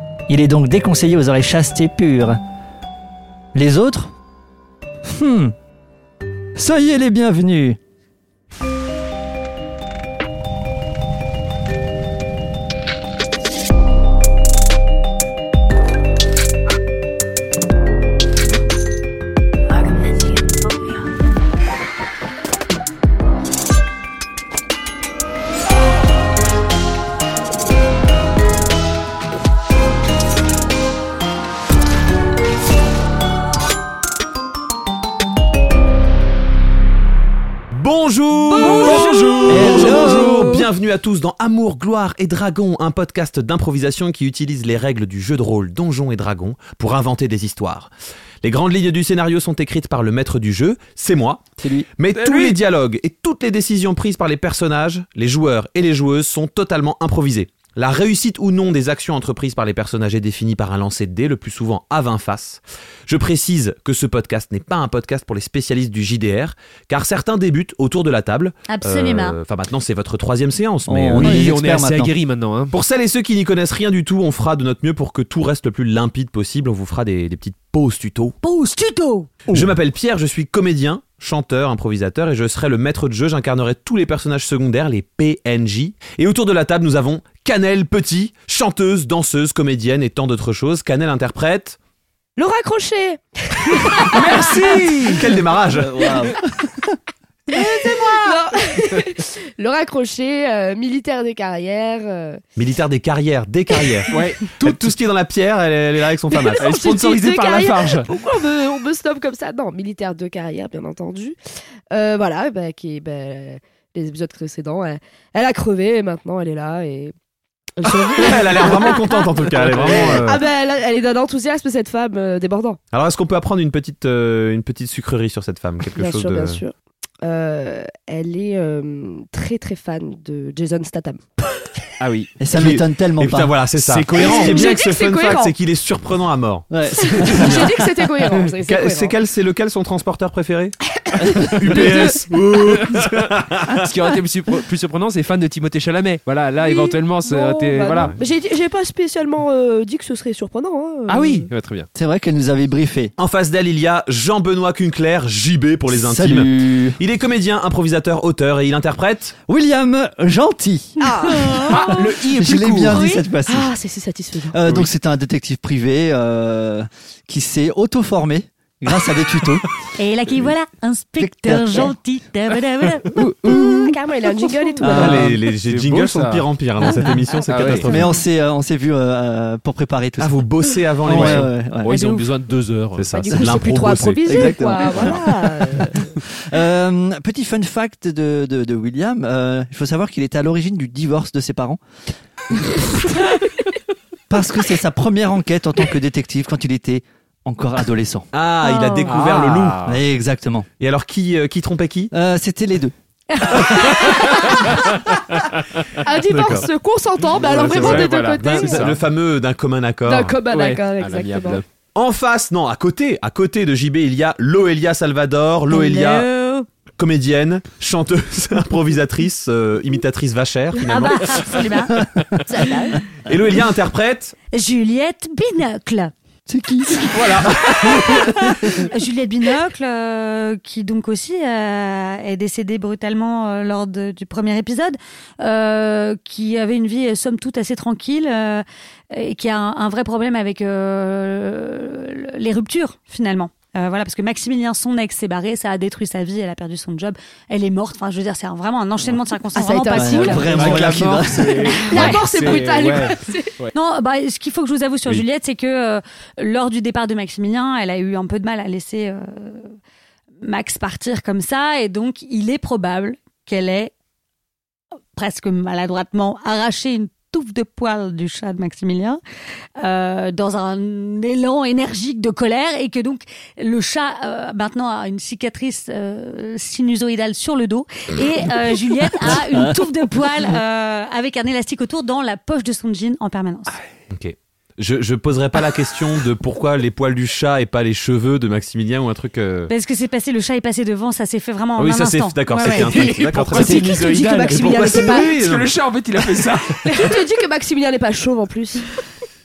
Il est donc déconseillé aux oreilles chastes et pures. Les autres Hmm. Soyez les bienvenus. Bonjour Bonjour Hello Bienvenue à tous dans Amour, Gloire et Dragon, un podcast d'improvisation qui utilise les règles du jeu de rôle Donjons et Dragons pour inventer des histoires. Les grandes lignes du scénario sont écrites par le maître du jeu, c'est moi, C'est lui. mais C'est tous lui. les dialogues et toutes les décisions prises par les personnages, les joueurs et les joueuses sont totalement improvisés. La réussite ou non des actions entreprises par les personnages est définie par un lancer de dés, le plus souvent à 20 faces. Je précise que ce podcast n'est pas un podcast pour les spécialistes du JDR, car certains débutent autour de la table. Absolument. Euh, Enfin, maintenant, c'est votre troisième séance, mais. On euh, est des Oui, on est experts assez maintenant. aguerris maintenant. hein. Pour celles et ceux qui n'y connaissent rien du tout, on fera de notre mieux pour que tout reste le plus limpide possible. On vous fera des, des petites pauses tuto. Oh. Pause tuto Je m'appelle Pierre, je suis comédien, chanteur, improvisateur et je serai le maître de jeu. J'incarnerai tous les personnages secondaires, les PNJ. Et autour de la table, nous avons Canel Petit, chanteuse, danseuse, comédienne et tant d'autres choses. Canel interprète. Laura Crochet Merci Quel démarrage Ah Laura Crochet, euh, militaire des carrières. euh, Militaire des carrières, des carrières. Euh, Ouais. Tout, tout ce qui est dans la pierre, elle, est- elle est là avec son famas. Non, j'ai dit Sponsorisé des par carrières. Lafarge. Pourquoi on me, on me snob comme ça Non, militaire de carrière, bien entendu. Euh, voilà, bah, qui, bah, les épisodes précédents, elle, elle a crevé et maintenant elle est là et. Elle survit. Elle a l'air vraiment contente en tout cas. Elle est vraiment, euh, ah bah, elle, a- elle est d'un enthousiasme cette femme euh, débordant. Alors est-ce qu'on peut apprendre une petite, euh, une petite sucrerie sur cette femme quelque bien chose sûr, de... bien sûr. Euh, elle est euh, très très fan de Jason Statham. Ah oui. Et ça Qui est- m'étonne tellement Et putain pas. voilà c'est ça. C'est cohérent. Ce qui est bien J'ai avec dit ce que c'est fun fact, cohérent. c'est qu'il est surprenant à mort. Ouais, c'est- J'ai dit que c'était cohérent. C'est Quel- cohérent. C'est quel, c'est lequel son transporteur préféré deux. UPS. Ce qui aurait été plus, surpre- plus surprenant, c'est fan de Timothée Chalamet. Voilà, là, Oui. éventuellement, ça aurait Non, été- bah voilà. non. J'ai dit- j'ai pas spécialement euh, dit que ce serait surprenant. hein. Ah oui, Ouais, très bien. C'est vrai qu'elle nous avait briefé. En face d'elle, il y a Jean-Benoît Cunclair, JB pour les intimes. Salut. Il est comédien, improvisateur, auteur et il interprète. William Gentil. Ah, Le i est Je plus l'ai court. bien dit Oui. cette fois-ci. Ah, c'est c'est satisfaisant. Euh, Donc c'est un détective privé euh, qui s'est auto-formé grâce à des tutos. Et là qui voilà, Inspecteur inspecteur gentil. Ah, carrément, il a un jingle et tout. Ah, maintenant. euh, les, les- les c'est jingles beau, sont ça. de pire en pire dans cette émission, c'est Ah ouais. catastrophique. Mais on s'est euh, on s'est vu euh, pour préparer tout Ah, ça. vous bossez avant Ouais, l'émission. ouais, ouais. Oh, ils ont Ah, de ouf. besoin de deux heures. C'est ça, Bah, du c'est coup, de c'est plus trop l'impro bossé. improvisé, Exactement. quoi. Voilà. Euh, petit fun fact de, de, de William, euh, il faut savoir qu'il était à l'origine du divorce de ses parents. Parce que c'est sa première enquête en tant que détective quand il était encore adolescent. Ah, il a Oh. découvert le loup. Ah. Exactement. Et alors, qui, euh, qui trompait qui Euh, C'était les deux. Un divorce consentant, mais alors Ouais, c'est vraiment vrai, des deux voilà. côtés. C'est ça. Le fameux d'un commun accord. D'un commun Ouais. Ah, accord, À l'amiable. exactement. En face, non, à côté, à côté de JB, il y a Loelia Salvador. Loelia, comédienne, chanteuse, improvisatrice, euh, imitatrice vachère Ah finalement. bah absolument. Ça va. Et Loelia interprète. Juliette Binocle. C'est qui Juliette Binocle, euh, qui donc aussi euh, est décédée brutalement euh, lors de- du premier épisode, euh, qui avait une vie euh, somme toute assez tranquille euh, et qui a un, un vrai problème avec euh, les ruptures finalement. Euh, voilà, parce que Maximilien, son ex, s'est barré, ça a détruit sa vie, elle a perdu son job, elle est morte. Enfin, je veux dire, c'est un- vraiment un enchaînement de circonstances Ah, ça a vraiment pas été un- cool. Ouais, Vraiment, Avec rien la qui mort, va. c'est... La Ouais, mort, c'est brutal. ouais. quoi. C'est- Non, bah, ce qu'il faut que je vous avoue sur Oui. Juliette, c'est que euh, lors du départ de Maximilien, elle a eu un peu de mal à laisser euh, Max partir comme ça. Et donc, il est probable qu'elle ait presque maladroitement arraché une touffe de poils du chat de Maximilien euh, dans un élan énergique de colère et que donc le chat euh, maintenant a une cicatrice euh, sinusoïdale sur le dos et euh, Juliette a une touffe de poils euh, avec un élastique autour dans la poche de son jean en permanence. Ok. Je, je poserai pas la question de pourquoi les poils du chat et pas les cheveux de Maximilien ou un truc. euh, Parce que c'est passé, le chat est passé devant, ça s'est fait vraiment en Ah oui, un ça c'est instant. d'accord, Ouais, c'était ouais. un truc. D'accord, très Mais bien. c'est qui qui dit que Pourquoi Maximilien c'est n'est pas... lui Parce que le chat, en fait, il a fait ça. Mais qui te dit que Maximilien n'est pas chauve en plus